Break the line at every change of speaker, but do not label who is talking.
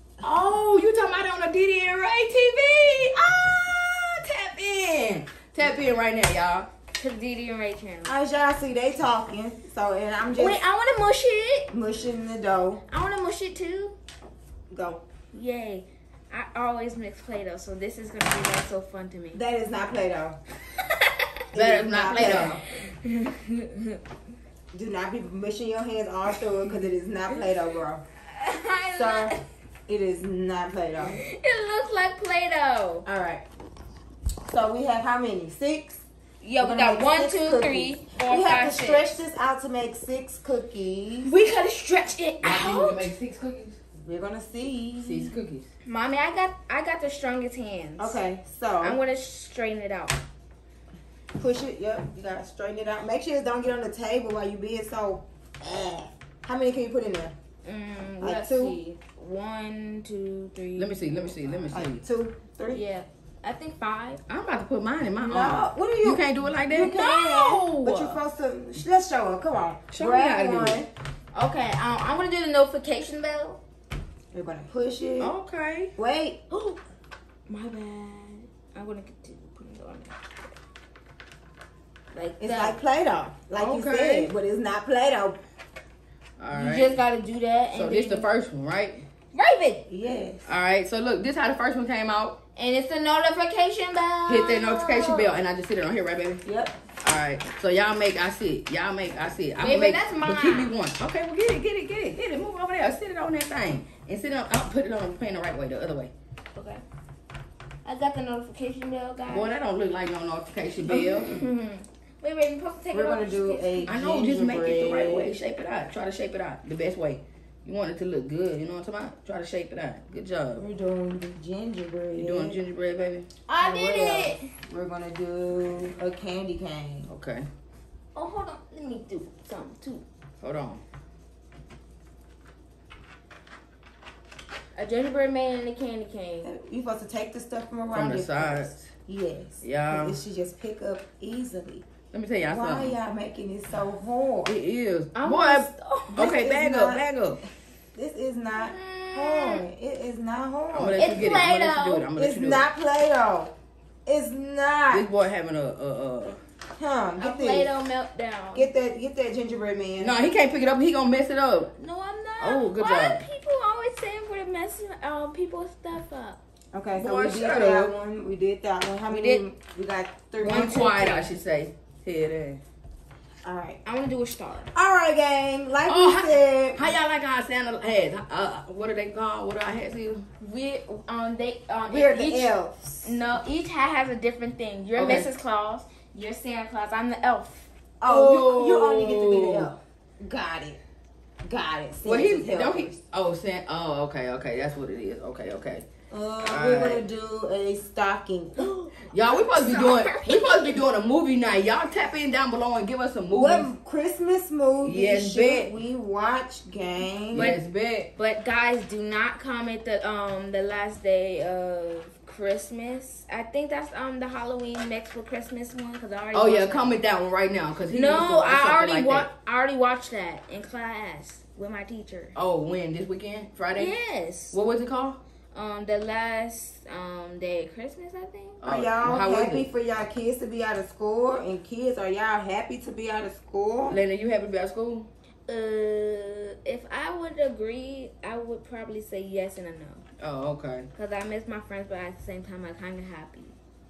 Oh, you talking about on the Deedy and Rae TV? Ah, tap in, tap in right now, y'all.
To Deedy and Rae channel.
As y'all see, they talking. So, and I'm just
Wait, I want to mush it.
mushing the dough.
I want to mush it too.
Go.
Yay. I always mix Play-Doh, so this is going to be like so fun to me.
That is not Play-Doh.
that
is
not Play-Doh.
Do not be mushing your hands all through it because it is not Play-Doh, girl.
I
Sir,
love-
it is not Play-Doh.
It looks like Play-Doh.
All right. So we have how many? Six?
Yeah,
We're
we got
make
one,
six
two,
cookies.
three, four,
We have
five,
to
six.
stretch this out to make six cookies.
We gotta stretch it
I think we
out.
can make six cookies.
We're gonna see.
Six cookies.
Mommy, I got I got the strongest hands.
Okay, so
I'm gonna straighten it out.
push it. Yep, you gotta straighten it out. Make sure it don't get on the table while you being so. eh. How many can you put in there?
Mm,
Like
let's
two?
see. One, two, three.
Let me see. Let me see. Let me see.
Like two, three.
Yeah, I think five.
I'm about to put mine in my
No,
arm.
what are you?
You can't do it like that.
You can, but you're supposed to. Let's show her. Come on.
Show me how to do it.
Okay, um, I'm gonna do the notification bell.
We're gonna push it.
Okay.
Wait.
Oh, my bad. I'm gonna continue putting it on there. Like
It's
that.
like Play-Doh, like you
Okay.
said, but it's not Play-Doh.
All
you just gotta do that. And
so
then
this the first one, right?
Raven.
Yes.
All right. So look, this how the first one came out.
And it's the notification bell.
Hit that notification bell, and I just sit it on here, right, baby?
Yep.
All right. So y'all make I see it. Y'all make I sit. I'm
Baby,
make,
that's
But keep me one. Okay, well get it, get it, get it, get it. Move over there. Sit it on that thing, and sit on. I'll put it on the pan the right way, the other way.
Okay. I got the notification bell, guys.
Boy, that don't look like no notification bell.
Wait, wait, you're supposed to take
We're
it
gonna
off.
do a
I know, just make it the right way. Shape it out. Try to shape it out the best way. You want it to look good. You know what I'm talking about? Try to shape it out. Good job.
We're doing the gingerbread.
You doing gingerbread, baby?
I did
well.
it.
We're gonna do a candy cane.
Okay.
Oh, hold on. Let me do something too.
Hold on.
A gingerbread man and a candy cane.
You're supposed to take the stuff from
From
around
the
it
sides.
first. Yes.
Yeah.
It should just pick up easily.
Let me tell y'all
Why
something.
y'all making it so hard?
It is.
I'm
Boy,
gonna-
okay,
This is
bag up,
not-
bag up.
This is not hard. It is not hard.
It's
you get it. I'm gonna let you do it.
Play-Doh.
I'm gonna let
It's not Play-Doh. It's
it. This boy having a, a, a
Huh?
A
Get this.
Play-Doh meltdown.
Get that. Get that gingerbread man.
No, he can't pick it up. He gonna mess it up.
no, I'm not.
Oh, good
Why
job.
do people always say we're messing um, people's stuff up?
Okay, so
Boy,
we did that
up.
one. We did that one. How
We
many?
did-
We got three.
One quiet, I should say. Head in.
All right.
I want to do a star.
All right, gang. Like
Oh,
we
hi-
said,
How y'all like our Santa hats? Uh, what are they called? What are our hats here?
We um they um
we're the
each
elves.
no each hat has a different thing. You're
Okay.
Mrs. Claus. You're Santa Claus. I'm the elf.
Oh, you, you only get to be
Oh.
the elf. Got it. Got it.
Well, he don't he. Oh, San. Oh, okay, okay. That's what it is. Okay, okay.
Uh,
All
we're gonna do a stocking.
Y'all, we supposed to be doing. We supposed to be doing a movie night. Y'all tap in down below and give us some movies.
what Christmas movie
Yes,
should
bet.
we watch, gang?
Yes, bet.
But guys, do not comment the um the last day of Christmas. I think that's um the Halloween next for Christmas one because I already.
Oh yeah,
watched
comment that one right now, cause he
that.
needs to
No, I already
like
wa- I already watched that in class with my teacher.
Oh, when this weekend, Friday?
Yes.
What was it called?
Um, the last um day of Christmas, I think.
Are
Oh,
y'all
how
happy for y'all kids to be out of school? And kids, are y'all happy to be out of school?
Lena, you happy to be out of school?
Uh, if I would agree, I would probably say yes and a no.
Oh, okay.
Cause I miss my friends, but at the same time, I'm kind of happy.